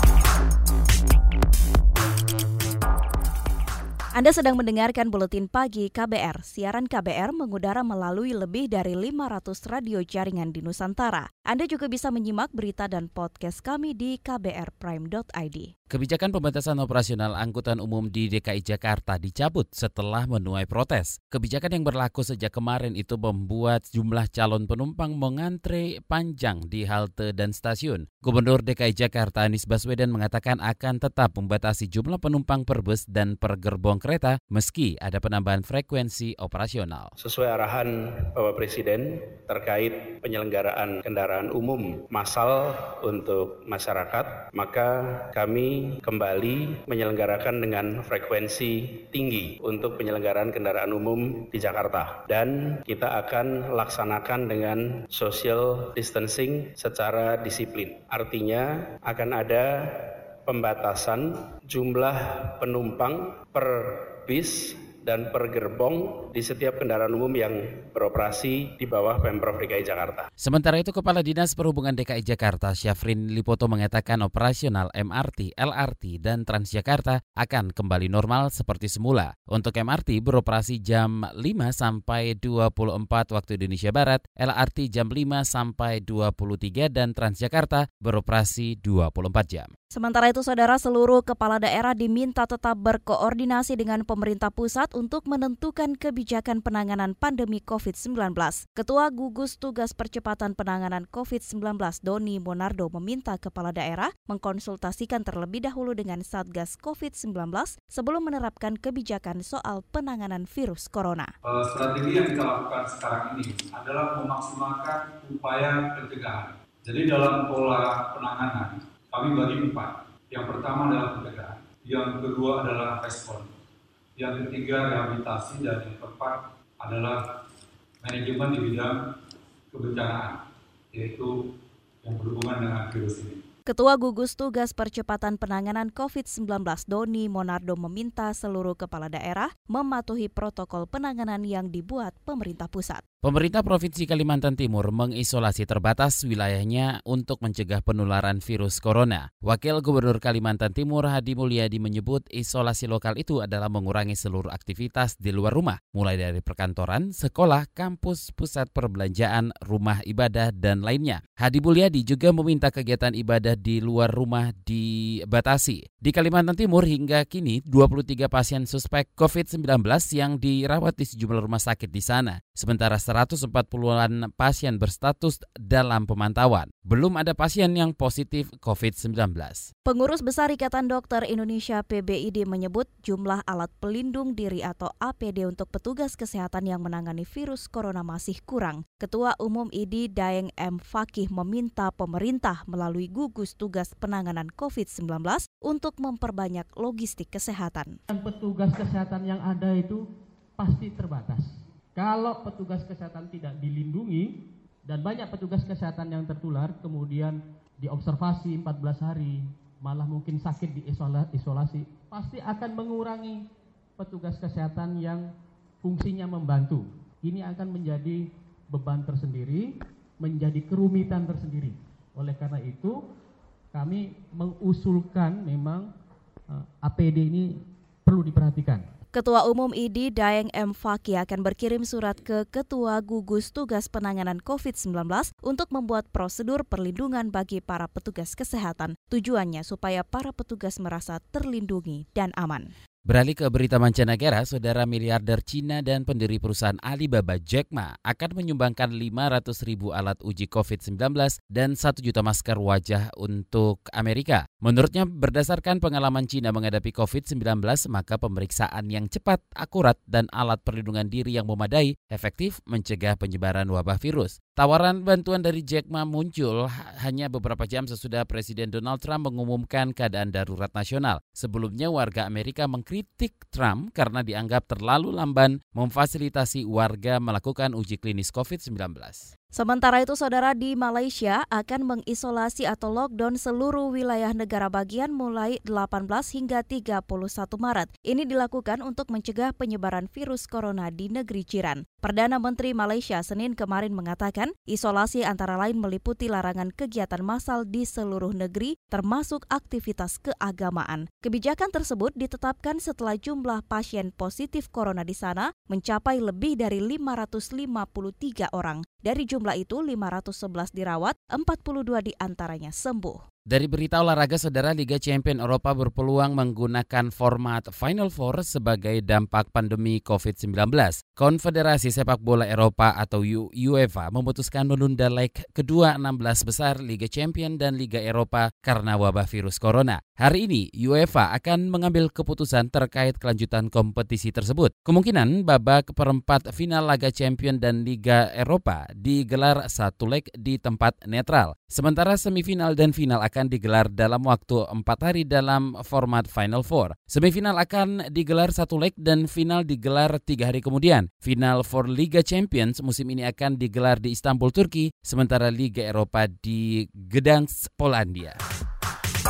Anda sedang mendengarkan buletin pagi KBR. Siaran KBR mengudara melalui lebih dari 500 radio jaringan di Nusantara. Anda juga bisa menyimak berita dan podcast kami di kbrprime.id. Kebijakan pembatasan operasional angkutan umum di DKI Jakarta dicabut setelah menuai protes. Kebijakan yang berlaku sejak kemarin itu membuat jumlah calon penumpang mengantre panjang di halte dan stasiun. Gubernur DKI Jakarta Anies Baswedan mengatakan akan tetap membatasi jumlah penumpang per bus dan per gerbong kereta meski ada penambahan frekuensi operasional. Sesuai arahan Bapak Presiden terkait penyelenggaraan kendaraan umum massal untuk masyarakat, maka kami kembali menyelenggarakan dengan frekuensi tinggi untuk penyelenggaraan kendaraan umum di Jakarta. Dan kita akan laksanakan dengan social distancing secara disiplin. Artinya akan ada pembatasan jumlah penumpang per bis dan per gerbong di setiap kendaraan umum yang beroperasi di bawah Pemprov DKI Jakarta. Sementara itu Kepala Dinas Perhubungan DKI Jakarta Syafrin Lipoto mengatakan operasional MRT, LRT, dan Transjakarta akan kembali normal seperti semula. Untuk MRT beroperasi jam 5 sampai 24 waktu Indonesia Barat, LRT jam 5 sampai 23 dan Transjakarta beroperasi 24 jam. Sementara itu, saudara seluruh kepala daerah diminta tetap berkoordinasi dengan pemerintah pusat untuk menentukan kebijakan penanganan pandemi COVID-19. Ketua Gugus Tugas Percepatan Penanganan COVID-19 Doni Monardo meminta kepala daerah mengkonsultasikan terlebih dahulu dengan Satgas COVID-19 sebelum menerapkan kebijakan soal penanganan virus corona. Uh, strategi yang kita lakukan sekarang ini adalah memaksimalkan upaya pencegahan. Jadi dalam pola penanganan kami bagi empat. Yang pertama adalah pencegahan, yang kedua adalah respon, yang ketiga rehabilitasi, dan yang keempat adalah manajemen di bidang kebencanaan, yaitu yang berhubungan dengan virus ini. Ketua Gugus Tugas Percepatan Penanganan COVID-19 Doni Monardo meminta seluruh kepala daerah mematuhi protokol penanganan yang dibuat pemerintah pusat. Pemerintah Provinsi Kalimantan Timur mengisolasi terbatas wilayahnya untuk mencegah penularan virus corona. Wakil Gubernur Kalimantan Timur Hadi Mulyadi menyebut isolasi lokal itu adalah mengurangi seluruh aktivitas di luar rumah, mulai dari perkantoran, sekolah, kampus, pusat perbelanjaan, rumah ibadah, dan lainnya. Hadi Mulyadi juga meminta kegiatan ibadah di luar rumah dibatasi. Di Kalimantan Timur hingga kini 23 pasien suspek COVID-19 yang dirawat di sejumlah rumah sakit di sana. Sementara 140-an pasien berstatus dalam pemantauan. Belum ada pasien yang positif COVID-19. Pengurus Besar Ikatan Dokter Indonesia PBID menyebut jumlah alat pelindung diri atau APD untuk petugas kesehatan yang menangani virus corona masih kurang. Ketua Umum ID Daeng M. Fakih meminta pemerintah melalui gugus tugas penanganan COVID-19 untuk memperbanyak logistik kesehatan. Petugas kesehatan yang ada itu pasti terbatas. Kalau petugas kesehatan tidak dilindungi, dan banyak petugas kesehatan yang tertular kemudian diobservasi 14 hari malah mungkin sakit di isolasi pasti akan mengurangi petugas kesehatan yang fungsinya membantu. Ini akan menjadi beban tersendiri menjadi kerumitan tersendiri. Oleh karena itu kami mengusulkan memang eh, APD ini perlu diperhatikan Ketua Umum ID Daeng M. Faki akan berkirim surat ke Ketua Gugus Tugas Penanganan COVID-19 untuk membuat prosedur perlindungan bagi para petugas kesehatan. Tujuannya supaya para petugas merasa terlindungi dan aman. Beralih ke berita mancanegara, saudara miliarder Cina dan pendiri perusahaan Alibaba Jack Ma akan menyumbangkan 500 ribu alat uji COVID-19 dan 1 juta masker wajah untuk Amerika. Menurutnya, berdasarkan pengalaman Cina menghadapi COVID-19, maka pemeriksaan yang cepat, akurat, dan alat perlindungan diri yang memadai efektif mencegah penyebaran wabah virus. Tawaran bantuan dari Jack Ma muncul hanya beberapa jam sesudah Presiden Donald Trump mengumumkan keadaan darurat nasional. Sebelumnya warga Amerika mengkritik Trump karena dianggap terlalu lamban memfasilitasi warga melakukan uji klinis COVID-19. Sementara itu, saudara di Malaysia akan mengisolasi atau lockdown seluruh wilayah negara bagian mulai 18 hingga 31 Maret. Ini dilakukan untuk mencegah penyebaran virus corona di negeri jiran. Perdana Menteri Malaysia Senin kemarin mengatakan, isolasi antara lain meliputi larangan kegiatan massal di seluruh negeri, termasuk aktivitas keagamaan. Kebijakan tersebut ditetapkan setelah jumlah pasien positif corona di sana mencapai lebih dari 553 orang. Dari jumlah itu, 511 dirawat, 42 di antaranya sembuh. Dari berita olahraga, saudara Liga Champion Eropa berpeluang menggunakan format Final Four sebagai dampak pandemi COVID-19. Konfederasi Sepak Bola Eropa atau UEFA memutuskan menunda leg kedua 16 besar Liga Champion dan Liga Eropa karena wabah virus corona. Hari ini, UEFA akan mengambil keputusan terkait kelanjutan kompetisi tersebut. Kemungkinan babak perempat final Liga Champion dan Liga Eropa digelar satu leg di tempat netral. Sementara semifinal dan final akan akan digelar dalam waktu empat hari dalam format Final Four. Semifinal akan digelar satu leg dan final digelar tiga hari kemudian. Final for Liga Champions musim ini akan digelar di Istanbul, Turki, sementara Liga Eropa di Gdansk, Polandia.